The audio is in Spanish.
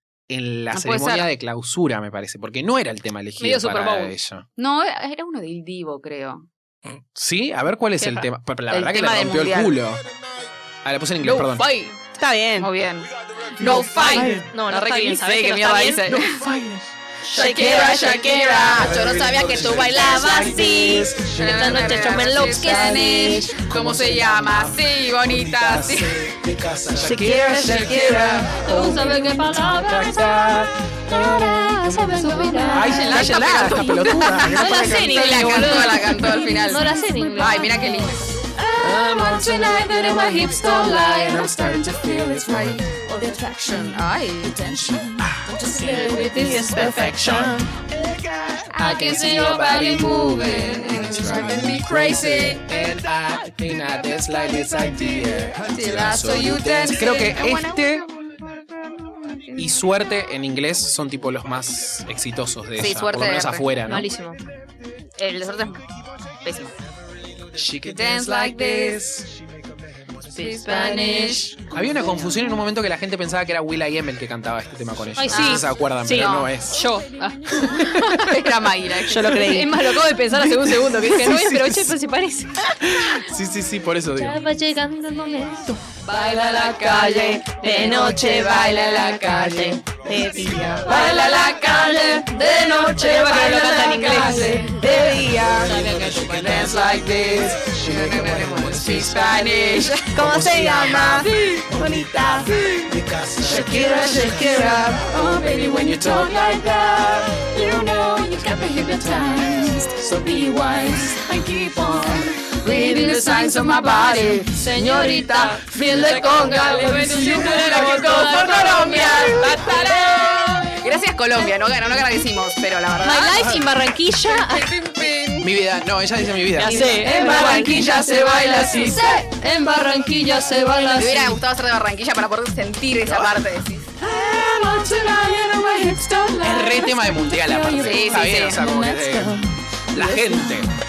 en la No puede ceremonia ser. de clausura, me parece, porque no era el tema elegido Medio Super para Bowl. ella. No, era uno del Divo, creo. Sí, a ver cuál es Qué el raro. tema. Pero la El verdad que tema le del rompió el mundial. culo. Ah, la puse en inglés, perdón. fight. Está bien. Muy bien. No fight. no, La no, re está que bien, ni ¿sabés sé que qué no mierda está bien? dice. Shakira, Shakira. Yo no sabía que tú bailabas así. Esta noche yo me enloquecí. ¿Cómo se llama? Sí, bonita, sí. Shakira, Shakira. Tú sabes qué palabras Ay, Shakira, cállala, esta pelotuda. pelotuda. No la sé en inglés, La cantó, boludo. la cantó al final. No la sé en inglés. Ay, mira qué lindo. Ay. It is perfection. I can see your body moving. and It's driving me crazy. Till I saw you dancing. Creo que este y Suerte en inglés son tipo los más exitosos de Sí, ella, Suerte por lo menos de re. afuera, ¿no? Malísimo. El desorden es pésimo. She could Dance like this. Spanish. Había una confusión en un momento que la gente pensaba que era Will I Am el que cantaba este tema con ella. Ay, No sí. sé si se acuerdan, Sí. pero no, No. es. Yo. Ah. Era Mayra. Yo lo creí. Es más, lo acabo de pensar hace un segundo. Que dije, no es, pero che, pero se parece. Sí, sí, sí, por eso digo. va llegando el momento. Baila la calle, de noche baila la calle. De día. Baila la calle, de noche baila lo canta la en inglés. calle. De día. Dance like this. Fancy Spanish. ¿Cómo se llama? Bonita, Shakira, Shakira. Oh, baby, when you talk like that, you know you got me hypnotized. So be wise and keep on reading the signs of my body. Señorita, feel the conga. Le ven un cinturero que go for Colombia. Tataré. Gracias Colombia, no ganó, no agradecimos, pero la verdad. My life in Barranquilla. Mi vida, no, ella dice mi vida. Ya sé. En Barranquilla se baila así. sí. En Barranquilla se baila Me así. hubiera gustado ser de Barranquilla para poder sentir esa parte. decís. Es re tema de mundial, aparte. Sí, sí, Está bien, sí. o sea, como que te- La gente.